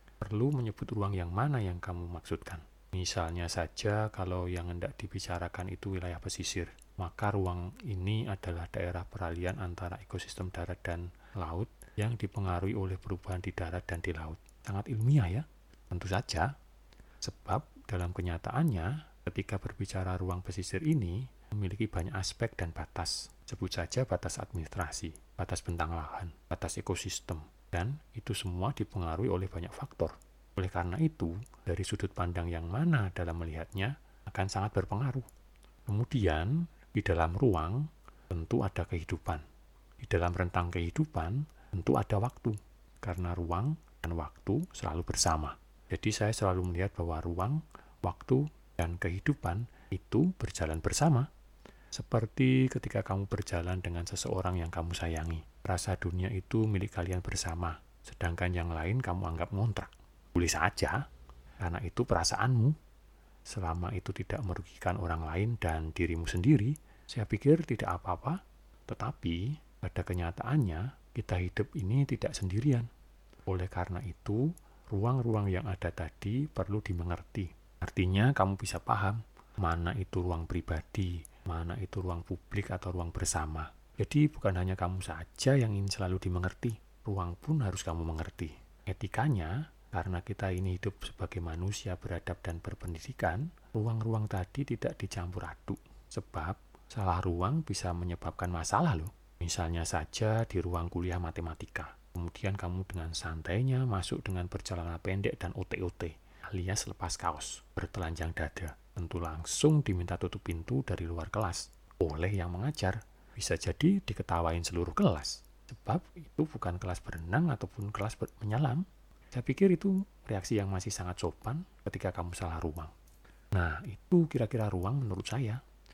Perlu menyebut ruang yang mana yang kamu maksudkan. Misalnya saja kalau yang hendak dibicarakan itu wilayah pesisir maka ruang ini adalah daerah peralihan antara ekosistem darat dan laut yang dipengaruhi oleh perubahan di darat dan di laut. Sangat ilmiah ya, tentu saja. Sebab dalam kenyataannya, ketika berbicara ruang pesisir ini, memiliki banyak aspek dan batas. Sebut saja batas administrasi, batas bentang lahan, batas ekosistem, dan itu semua dipengaruhi oleh banyak faktor. Oleh karena itu, dari sudut pandang yang mana dalam melihatnya akan sangat berpengaruh. Kemudian, di dalam ruang tentu ada kehidupan. Di dalam rentang kehidupan tentu ada waktu, karena ruang dan waktu selalu bersama. Jadi saya selalu melihat bahwa ruang, waktu, dan kehidupan itu berjalan bersama. Seperti ketika kamu berjalan dengan seseorang yang kamu sayangi. Rasa dunia itu milik kalian bersama, sedangkan yang lain kamu anggap ngontrak. Boleh saja, karena itu perasaanmu. Selama itu tidak merugikan orang lain dan dirimu sendiri, saya pikir tidak apa-apa, tetapi pada kenyataannya kita hidup ini tidak sendirian. Oleh karena itu, ruang-ruang yang ada tadi perlu dimengerti. Artinya kamu bisa paham mana itu ruang pribadi, mana itu ruang publik atau ruang bersama. Jadi bukan hanya kamu saja yang ingin selalu dimengerti, ruang pun harus kamu mengerti. Etikanya, karena kita ini hidup sebagai manusia beradab dan berpendidikan, ruang-ruang tadi tidak dicampur aduk. Sebab Salah ruang bisa menyebabkan masalah loh. Misalnya saja di ruang kuliah matematika. Kemudian kamu dengan santainya masuk dengan perjalanan pendek dan OT-OT alias lepas kaos, bertelanjang dada. Tentu langsung diminta tutup pintu dari luar kelas oleh yang mengajar. Bisa jadi diketawain seluruh kelas. Sebab itu bukan kelas berenang ataupun kelas menyelam. Saya pikir itu reaksi yang masih sangat sopan ketika kamu salah ruang. Nah, itu kira-kira ruang menurut saya